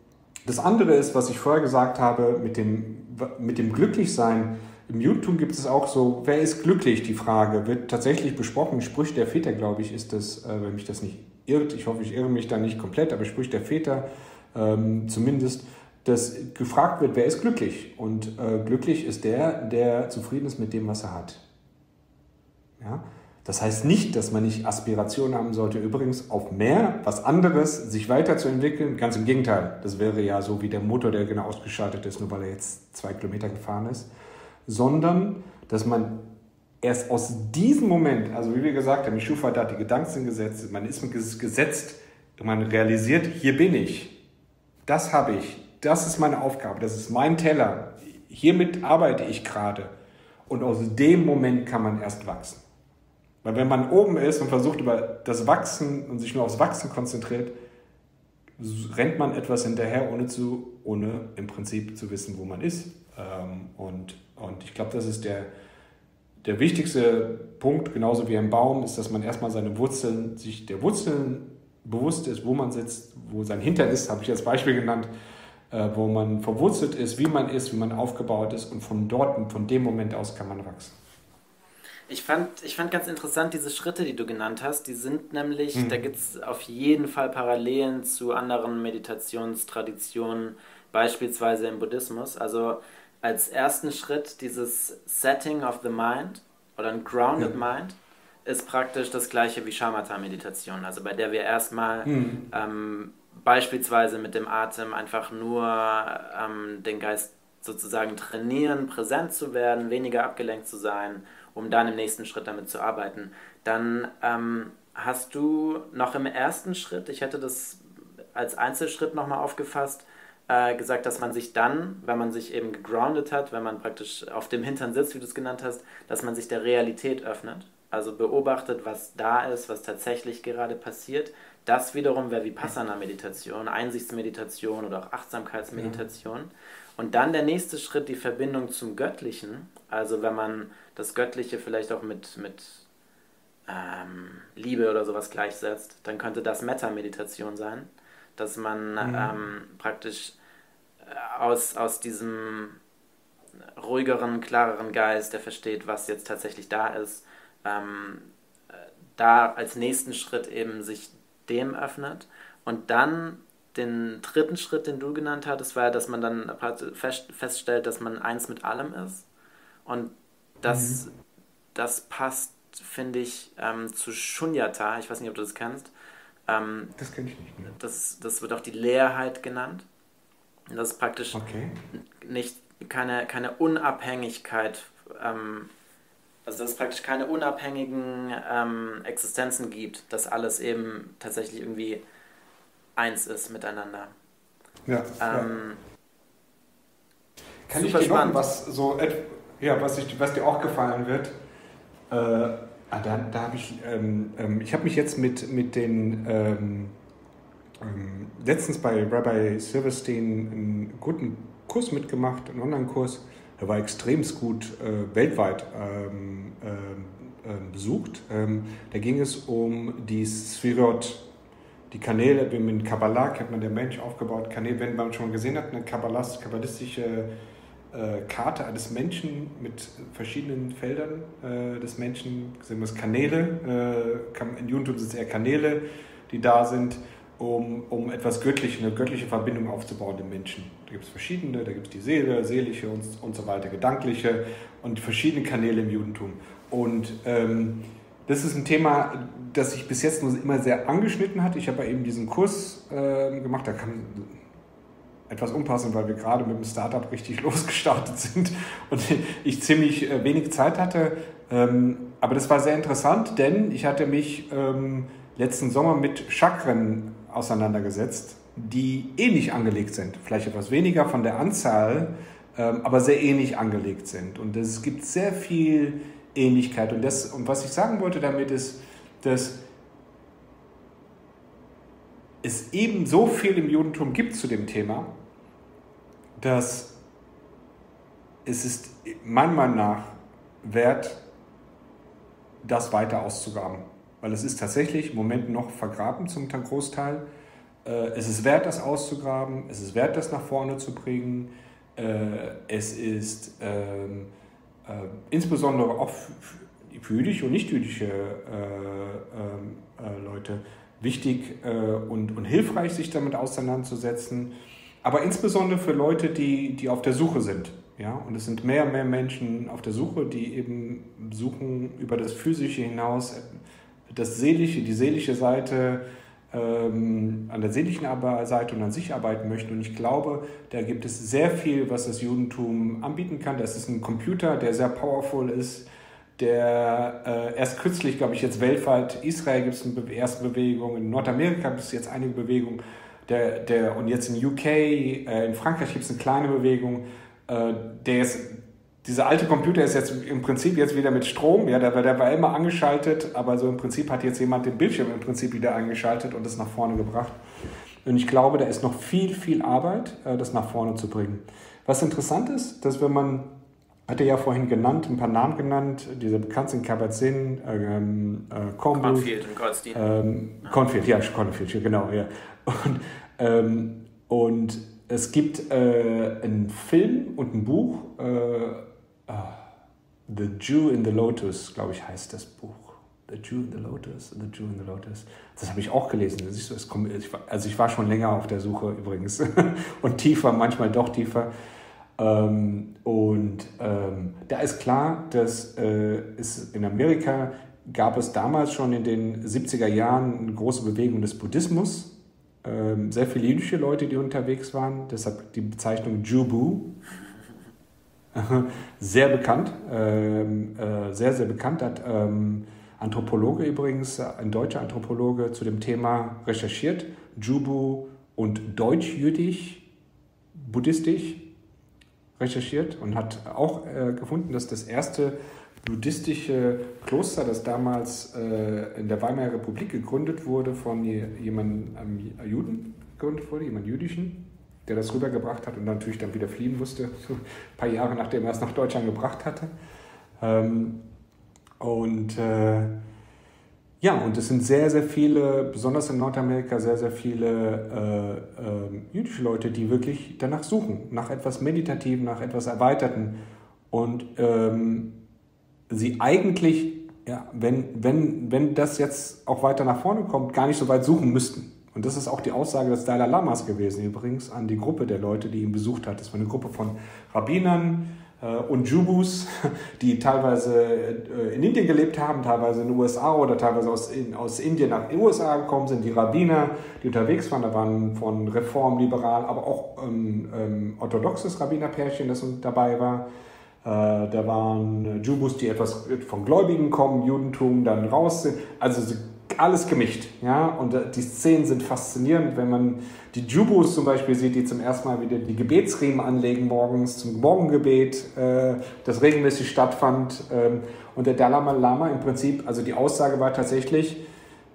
das andere ist, was ich vorher gesagt habe, mit dem, mit dem Glücklichsein. Im Judentum gibt es auch so, wer ist glücklich? Die Frage wird tatsächlich besprochen. Sprüche der Väter, glaube ich, ist das, äh, wenn mich das nicht irrt. Ich hoffe, ich irre mich da nicht komplett, aber Sprüche der Väter ähm, zumindest, dass gefragt wird, wer ist glücklich? Und äh, glücklich ist der, der zufrieden ist mit dem, was er hat. Ja? Das heißt nicht, dass man nicht Aspirationen haben sollte, übrigens auf mehr, was anderes, sich weiterzuentwickeln. Ganz im Gegenteil. Das wäre ja so wie der Motor, der genau ausgeschaltet ist, nur weil er jetzt zwei Kilometer gefahren ist. Sondern, dass man erst aus diesem Moment, also wie wir gesagt haben, die Schufa hat die Gedanken sind gesetzt, man ist gesetzt, man realisiert, hier bin ich. Das habe ich. Das ist meine Aufgabe. Das ist mein Teller. Hiermit arbeite ich gerade. Und aus dem Moment kann man erst wachsen. Weil wenn man oben ist und versucht über das Wachsen und sich nur aufs Wachsen konzentriert, rennt man etwas hinterher, ohne, zu, ohne im Prinzip zu wissen, wo man ist. Ähm, und, und ich glaube, das ist der, der wichtigste Punkt, genauso wie ein Baum, ist, dass man erstmal seine Wurzeln, sich der Wurzeln bewusst ist, wo man sitzt, wo sein Hintern ist, habe ich als Beispiel genannt, äh, wo man verwurzelt ist, wie man ist, wie man aufgebaut ist und von dort und von dem Moment aus kann man wachsen. Ich fand, ich fand ganz interessant diese Schritte, die du genannt hast. Die sind nämlich, mhm. da gibt es auf jeden Fall Parallelen zu anderen Meditationstraditionen, beispielsweise im Buddhismus. Also als ersten Schritt dieses Setting of the Mind oder ein Grounded ja. Mind ist praktisch das gleiche wie Shamatha-Meditation, also bei der wir erstmal mhm. ähm, beispielsweise mit dem Atem einfach nur ähm, den Geist sozusagen trainieren, präsent zu werden, weniger abgelenkt zu sein um dann im nächsten Schritt damit zu arbeiten. Dann ähm, hast du noch im ersten Schritt, ich hätte das als Einzelschritt nochmal aufgefasst, äh, gesagt, dass man sich dann, wenn man sich eben gegroundet hat, wenn man praktisch auf dem Hintern sitzt, wie du es genannt hast, dass man sich der Realität öffnet. Also beobachtet, was da ist, was tatsächlich gerade passiert. Das wiederum wäre Vipassana-Meditation, Einsichtsmeditation oder auch Achtsamkeitsmeditation. Ja. Und dann der nächste Schritt, die Verbindung zum Göttlichen. Also wenn man das Göttliche vielleicht auch mit, mit ähm, Liebe oder sowas gleichsetzt, dann könnte das Metta-Meditation sein, dass man mhm. ähm, praktisch äh, aus, aus diesem ruhigeren, klareren Geist, der versteht, was jetzt tatsächlich da ist, ähm, äh, da als nächsten Schritt eben sich dem öffnet und dann den dritten Schritt, den du genannt hattest, war, dass man dann feststellt, dass man eins mit allem ist. Und das, mhm. das passt, finde ich, ähm, zu Shunyata. Ich weiß nicht, ob du das kennst. Ähm, das kenne ich nicht. Mehr. Das, das wird auch die Leerheit genannt. Das ist praktisch okay. nicht, keine, keine Unabhängigkeit, ähm, also dass es praktisch keine unabhängigen ähm, Existenzen gibt, dass alles eben tatsächlich irgendwie eins ist miteinander. Ja. Ähm, ja. Kann ich dir noch was so ja, was, ich, was dir auch gefallen wird, äh, ah, da, da habe ich, ähm, ähm, ich habe mich jetzt mit, mit den, ähm, ähm, letztens bei Rabbi Silverstein einen guten Kurs mitgemacht, einen Online-Kurs, der war extrem gut äh, weltweit ähm, ähm, besucht. da ging es um die Sphirot, die Kanäle, mit Kabbalah hat man der Mensch aufgebaut, Kanäle, wenn man schon gesehen hat, eine kabbalistische äh, Karte eines Menschen mit verschiedenen Feldern äh, des Menschen, sehen wir es Kanäle, äh, in Judentum sind es eher Kanäle, die da sind, um, um etwas Göttliches, eine göttliche Verbindung aufzubauen im Menschen. Da gibt es verschiedene, da gibt es die Seele, seelische und, und so weiter, gedankliche und verschiedene Kanäle im Judentum. Und ähm, das ist ein Thema, das ich bis jetzt nur immer sehr angeschnitten hatte. Ich habe ja eben diesen Kurs äh, gemacht, da kam etwas unpassend, weil wir gerade mit dem Startup richtig losgestartet sind und ich ziemlich äh, wenig Zeit hatte. Ähm, aber das war sehr interessant, denn ich hatte mich ähm, letzten Sommer mit Chakren auseinandergesetzt, die ähnlich angelegt sind. Vielleicht etwas weniger von der Anzahl, ähm, aber sehr ähnlich angelegt sind. Und es gibt sehr viel Ähnlichkeit. Und, das, und was ich sagen wollte damit ist, dass es eben so viel im Judentum gibt zu dem Thema, dass es ist meiner Meinung nach wert, das weiter auszugraben. Weil es ist tatsächlich im Moment noch vergraben zum Großteil. Äh, es ist wert, das auszugraben. Es ist wert, das nach vorne zu bringen. Äh, es ist ähm, äh, insbesondere auch für jüdische und nicht-jüdische ähm, Leute wichtig und, und hilfreich, sich damit auseinanderzusetzen. Aber insbesondere für Leute, die, die auf der Suche sind. Ja? Und es sind mehr und mehr Menschen auf der Suche, die eben suchen über das Physische hinaus, das Seelische, die seelische Seite, ähm, an der seelischen Seite und an sich arbeiten möchten. Und ich glaube, da gibt es sehr viel, was das Judentum anbieten kann. Das ist ein Computer, der sehr powerful ist, der äh, erst kürzlich, glaube ich, jetzt weltweit, Israel gibt es eine erste Bewegung, in Nordamerika gibt es jetzt einige Bewegungen, der, der, und jetzt in UK, äh, in Frankreich gibt es eine kleine Bewegung, äh, der jetzt dieser alte Computer ist jetzt im Prinzip jetzt wieder mit Strom, ja, der, der war immer angeschaltet, aber so im Prinzip hat jetzt jemand den Bildschirm im Prinzip wieder eingeschaltet und es nach vorne gebracht. Und ich glaube, da ist noch viel, viel Arbeit, äh, das nach vorne zu bringen. Was interessant ist, dass wenn man, hatte ja vorhin genannt, ein paar Namen genannt, diese bekannt sind Kabat-Zinn, ähm, äh, Cornfield und Goldstein. Ähm, Cornfield, ja, Cornfield, genau, ja. Und, ähm, und es gibt äh, einen Film und ein Buch, äh, Ah, the Jew in the Lotus, glaube ich, heißt das Buch. The Jew in the Lotus, The Jew in the Lotus. Das habe ich auch gelesen. Also ich war schon länger auf der Suche übrigens und tiefer, manchmal doch tiefer. Ähm, und ähm, da ist klar, dass äh, es in Amerika gab es damals schon in den 70er Jahren eine große Bewegung des Buddhismus. Ähm, sehr viele jüdische Leute, die unterwegs waren. Deshalb die Bezeichnung Jubu sehr bekannt, ähm, äh, sehr, sehr bekannt. Hat ähm, Anthropologe übrigens, ein deutscher Anthropologe zu dem Thema recherchiert, Jubu und deutsch-jüdisch, buddhistisch recherchiert und hat auch äh, gefunden, dass das erste buddhistische Kloster, das damals äh, in der Weimarer Republik gegründet wurde, von jemandem, Juden gegründet wurde, jemand jüdischen, der das rübergebracht hat und natürlich dann wieder fliehen musste, ein paar Jahre nachdem er es nach Deutschland gebracht hatte. Ähm, und äh, ja, und es sind sehr, sehr viele, besonders in Nordamerika, sehr, sehr viele äh, äh, jüdische Leute, die wirklich danach suchen, nach etwas Meditativen, nach etwas Erweiterten. Und ähm, sie eigentlich, ja, wenn, wenn, wenn das jetzt auch weiter nach vorne kommt, gar nicht so weit suchen müssten. Und das ist auch die Aussage des Dalai Lamas gewesen, übrigens, an die Gruppe der Leute, die ihn besucht hat. Das war eine Gruppe von Rabbinern und Jubus, die teilweise äh, in Indien gelebt haben, teilweise in den USA oder teilweise aus, in, aus Indien nach den USA gekommen sind. Die Rabbiner, die unterwegs waren, da waren von Reform, Liberal, aber auch ähm, ähm, orthodoxes Rabbinerpärchen, das dabei war. Äh, da waren Jubus, die etwas von Gläubigen kommen, Judentum, dann raus sind. Also alles gemischt. Ja? Und äh, die Szenen sind faszinierend, wenn man die Jubus zum Beispiel sieht, die zum ersten Mal wieder die Gebetsriemen anlegen morgens zum Morgengebet, äh, das regelmäßig stattfand. Ähm, und der Dalai Lama im Prinzip, also die Aussage war tatsächlich,